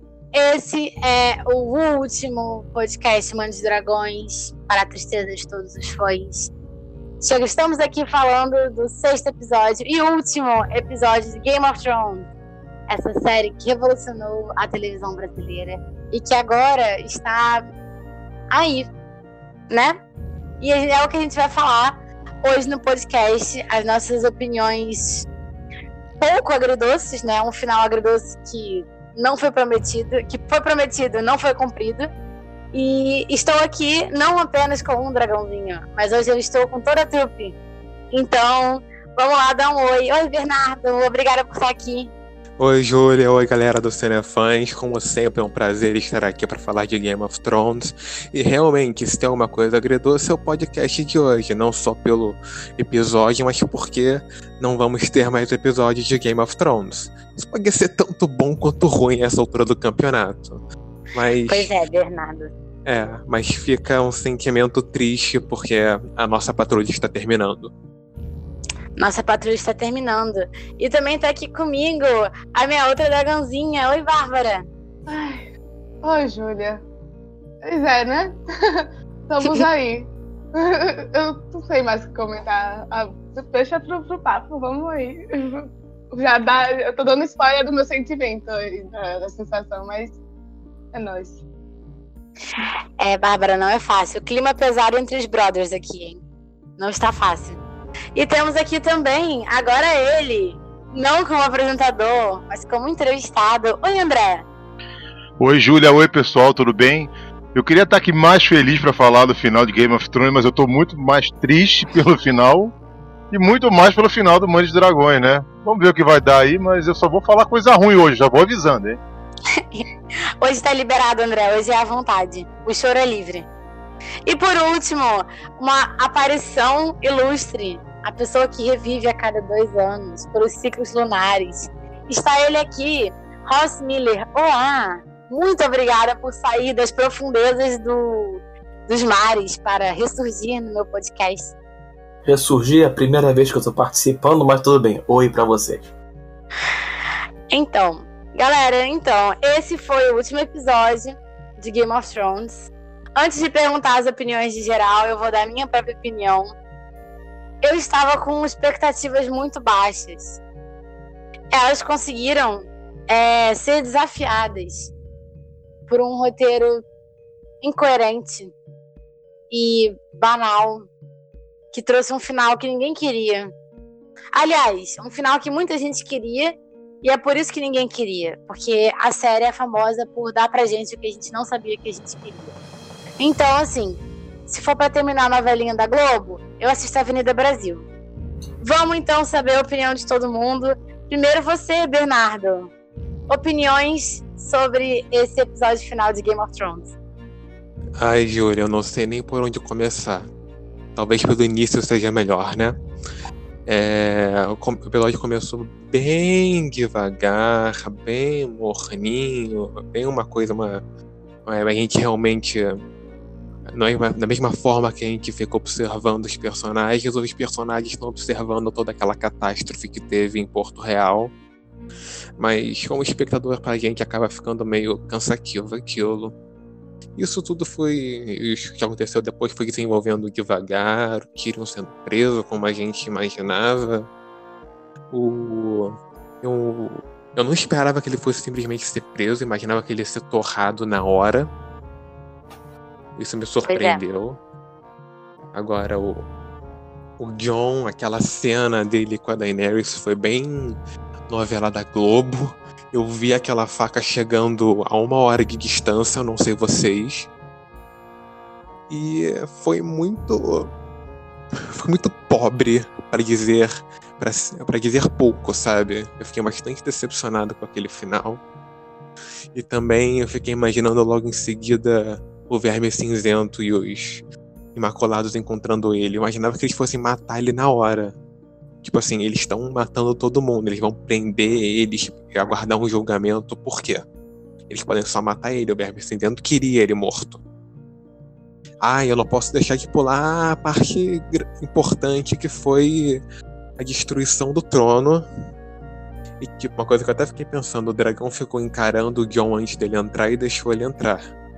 Esse é o último podcast de Dragões para a tristeza de todos os fãs. Chega, estamos aqui falando do sexto episódio e último episódio de Game of Thrones. Essa série que revolucionou a televisão brasileira e que agora está aí, né? E é o que a gente vai falar hoje no podcast, as nossas opiniões pouco agridoces, né? Um final agridoce que não foi prometido, que foi prometido, não foi cumprido. E estou aqui não apenas com um dragãozinho, mas hoje eu estou com toda a trupe. Então, vamos lá dar um oi. Oi, Bernardo, obrigada por estar aqui. Oi, Júlia. Oi, galera do Cinefãs. Como sempre, é um prazer estar aqui para falar de Game of Thrones. E realmente, se tem alguma coisa agredoce, é o podcast de hoje. Não só pelo episódio, mas porque não vamos ter mais episódios de Game of Thrones. Isso pode ser tanto bom quanto ruim essa altura do campeonato. Mas... Pois é, Bernardo. É, mas fica um sentimento triste porque a nossa patrulha está terminando. Nossa patrulha está terminando. E também está aqui comigo a minha outra dragãozinha. Oi, Bárbara. Ai. Oi, Júlia. Pois é, né? Estamos aí. Eu não sei mais o que comentar. Ah, deixa pro, pro papo, vamos aí. Já dá. Eu tô dando spoiler do meu sentimento da sensação, mas é nóis. É, Bárbara, não é fácil. O clima é pesado entre os brothers aqui, hein? Não está fácil. E temos aqui também, agora ele, não como apresentador, mas como entrevistado. Oi, André. Oi, Júlia. Oi, pessoal, tudo bem? Eu queria estar aqui mais feliz para falar do final de Game of Thrones, mas eu estou muito mais triste pelo final e muito mais pelo final do Mãe de Dragões, né? Vamos ver o que vai dar aí, mas eu só vou falar coisa ruim hoje, já vou avisando, hein? hoje está liberado, André, hoje é à vontade. O choro é livre. E por último, uma aparição ilustre a pessoa que revive a cada dois anos, pelos ciclos lunares. Está ele aqui, Ross Miller. Olá! Muito obrigada por sair das profundezas do, dos mares para ressurgir no meu podcast. Ressurgir é a primeira vez que eu estou participando, mas tudo bem. Oi para vocês. Então, galera, então, esse foi o último episódio de Game of Thrones. Antes de perguntar as opiniões de geral, eu vou dar a minha própria opinião eu estava com expectativas muito baixas. Elas conseguiram é, ser desafiadas por um roteiro incoerente e banal que trouxe um final que ninguém queria. Aliás, um final que muita gente queria e é por isso que ninguém queria, porque a série é famosa por dar pra gente o que a gente não sabia que a gente queria. Então, assim, se for para terminar a novelinha da Globo, eu assisto a Avenida Brasil. Vamos então saber a opinião de todo mundo. Primeiro você, Bernardo. Opiniões sobre esse episódio final de Game of Thrones. Ai, Júlia, eu não sei nem por onde começar. Talvez pelo início seja melhor, né? É, o episódio começou bem devagar, bem morninho, bem uma coisa, uma, a gente realmente da mesma forma que a gente fica observando os personagens, os personagens estão observando toda aquela catástrofe que teve em Porto Real. Mas como espectador, para a gente acaba ficando meio cansativo aquilo. Isso tudo foi. Isso que aconteceu depois foi desenvolvendo devagar, o Tyrion sendo preso, como a gente imaginava. O. Eu, eu não esperava que ele fosse simplesmente ser preso, imaginava que ele ia ser torrado na hora. Isso me é. surpreendeu. É. Agora, o, o John, aquela cena dele com a Daenerys foi bem novela da Globo. Eu vi aquela faca chegando a uma hora de distância, eu não sei vocês. E foi muito. Foi muito pobre, para dizer. para dizer pouco, sabe? Eu fiquei bastante decepcionado com aquele final. E também eu fiquei imaginando logo em seguida o Verme Cinzento e os Imaculados encontrando ele. Eu imaginava que eles fossem matar ele na hora. Tipo assim, eles estão matando todo mundo, eles vão prender eles e aguardar um julgamento. Por quê? Eles podem só matar ele, o Verme Cinzento queria ele morto. Ah, eu não posso deixar de pular a parte importante que foi a destruição do trono E tipo, uma coisa que eu até fiquei pensando, o dragão ficou encarando o Jon antes dele entrar e deixou ele entrar.